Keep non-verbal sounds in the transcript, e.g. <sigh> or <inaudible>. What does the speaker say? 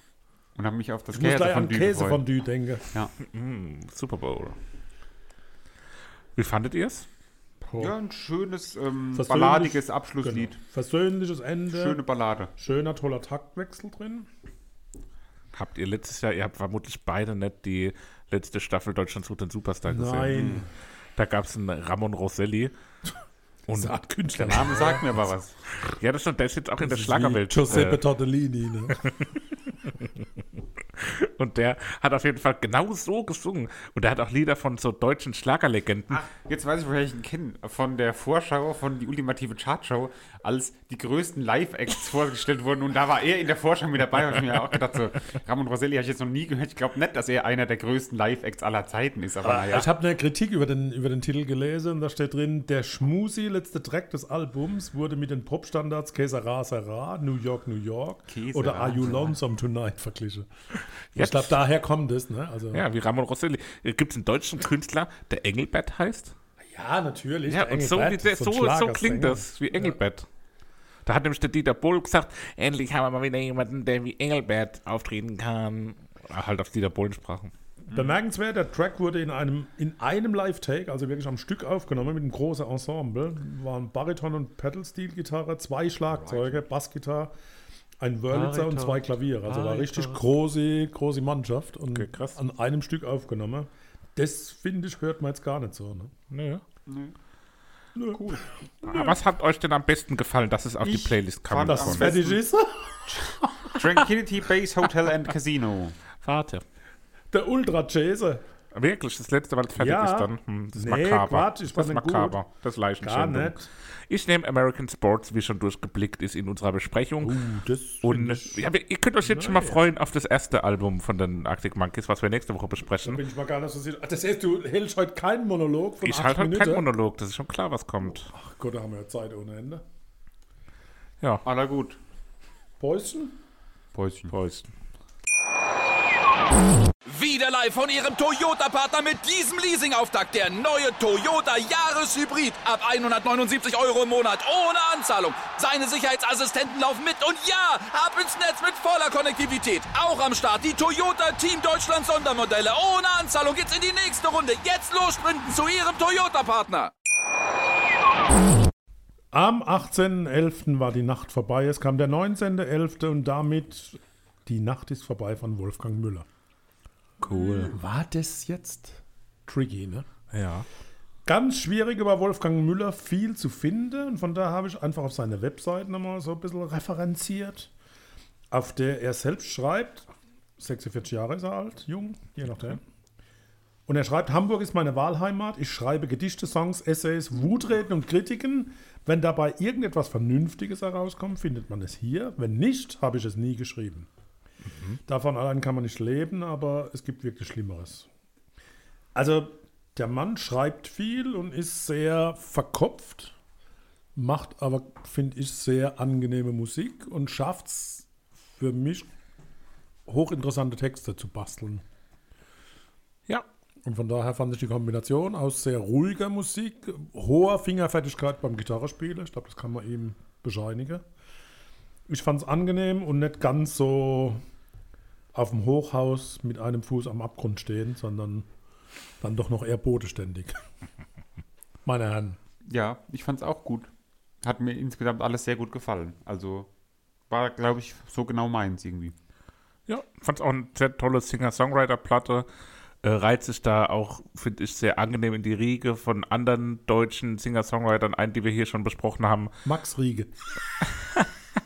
Und habe mich auf das Ich muss gleich an Käsefondue gefreut. Käsefondue denken. Super Bowl. Wie fandet ihr es? Ja, ein schönes, ähm, Versöhnlich- balladiges Abschlusslied. Genau. Versöhnliches Ende. Schöne Ballade. Schöner, toller Taktwechsel drin. Habt ihr letztes Jahr, ihr habt vermutlich beide nicht die letzte Staffel Deutschland sucht den Superstar gesehen. Nein. Da gab es einen Ramon <laughs> Roselli. Und Art Künstler. Name sagt mir aber was. ja, das stimmt, der ist jetzt auch in der Wie Schlagerwelt. Äh, Giuseppe Tortellini. <laughs> Ne? Und der hat auf jeden Fall genau so gesungen. Und der hat auch Lieder von so deutschen Schlagerlegenden. Ach, jetzt weiß ich, woher ich ihn kenne. Von der Vorschau von die ultimative Chartshow, als die größten Live-Acts vorgestellt wurden. Und da war er in der Vorschau mit dabei. Und ich mir auch gedacht, so, Ramon Roselli habe ich jetzt noch nie gehört. Ich glaube nicht, dass er einer der größten Live-Acts aller Zeiten ist. Ah, Aber naja. Ich habe eine Kritik über den, über den Titel gelesen und da steht drin, der Schmusi, letzte Track des Albums, wurde mit den Popstandards Kesara Sara, New York, New York Kesara oder Are You Sara. Lonesome Tonight verglichen. Ich Jetzt- glaube, daher kommt es. Ne? Also, Ja, wie Ramon Rosselli. Gibt es einen deutschen Künstler, der Engelbert heißt? ja, natürlich. Ja, der und so, Engelbert wie der, ist so, ein so Schlagersänger. klingt das, wie Engelbert. Da hat nämlich der Dieter Bohl gesagt, endlich haben wir mal wieder jemanden, der wie Engelbert auftreten kann. Ah, Halt auf Dieter Bohlen sprachen. Bemerkenswert, der Track wurde in einem, in einem Live-Take, also wirklich am Stück aufgenommen, mit einem großen Ensemble. Waren Bariton- und Pedal-Steel-Gitarre, zwei Schlagzeuge, Bassgitarre, ein Wurlitzer und zwei Klaviere. Also war richtig große, große Mannschaft und krass. an einem Stück aufgenommen. Das, finde ich, hört man jetzt gar nicht so. Ne? Nö. Cool. Aber was hat euch denn am besten gefallen, dass es auf die Playlist kam? fand das von- Besten- Fertig ist Tranquility Base Hotel and Casino. Warte. der ultra Chase. Wirklich, das letzte, weil es fertig Ja. ist dann. Hm, das ist Nee, makaber. Quatsch, ist das ist doch nicht makaber. gut. Das ist Leichenschändung. Gar nicht. Ich nehme American Sports, wie schon durchgeblickt ist in unserer Besprechung. Oh, Das Und find ich- ja, wir- ihr könnt euch jetzt schon mal freuen auf das erste Album von den Arctic Monkeys, was wir nächste Woche besprechen. bin ich mal gar nicht so sicher. Ach, Das heißt, du hältst heute keinen Monolog von Ich acht halte heute Minuten. Oh. keinen Monolog, das ist schon klar, was kommt. Ach Gott, da haben wir ja Zeit ohne Ende. Ja. Aller gut. Päuschen? Päuschen. Päuschen. Wieder live von Ihrem Toyota-Partner mit diesem Leasing-Auftakt. Der neue Toyota Jahreshybrid. Ab 179 Euro im Monat ohne Anzahlung. Seine Sicherheitsassistenten laufen mit und ja, ab ins Netz mit voller Konnektivität. Auch am Start die Toyota Team Deutschland Sondermodelle. Ohne Anzahlung geht's in die nächste Runde. Jetzt los sprinten zu Ihrem Toyota-Partner. Am 18.11. war die Nacht vorbei. Es kam der 19.11. und damit Die Nacht ist vorbei von Wolfgang Müller. Cool. War das jetzt? Tricky, ne? Ja. Ganz schwierig über Wolfgang Müller viel zu finden und von daher habe ich einfach auf seine Webseite nochmal so ein bisschen referenziert, auf der er selbst schreibt, 46 Jahre ist er alt, jung, je nachdem. Und er schreibt, Hamburg ist meine Wahlheimat, ich schreibe Gedichte, Songs, Essays, Wutreden und Kritiken. Wenn dabei irgendetwas Vernünftiges herauskommt, findet man es hier. Wenn nicht, habe ich es nie geschrieben. Davon allein kann man nicht leben, aber es gibt wirklich Schlimmeres. Also der Mann schreibt viel und ist sehr verkopft, macht aber, finde ich, sehr angenehme Musik und schafft es für mich, hochinteressante Texte zu basteln. Ja. Und von daher fand ich die Kombination aus sehr ruhiger Musik, hoher Fingerfertigkeit beim Gitarrespielen, ich glaube, das kann man ihm bescheinigen. Ich fand es angenehm und nicht ganz so auf dem Hochhaus mit einem Fuß am Abgrund stehen, sondern dann doch noch <laughs> eher bodenständig. Meine Herren, Ja, ich fand's auch gut. Hat mir insgesamt alles sehr gut gefallen. Also war, glaube ich, so genau meins irgendwie. Ja, fand's auch eine sehr tolle Singer-Songwriter-Platte. Äh, reiht sich da auch, finde ich, sehr angenehm in die Riege von anderen deutschen Singer-Songwritern ein, die wir hier schon besprochen haben. Max Riege.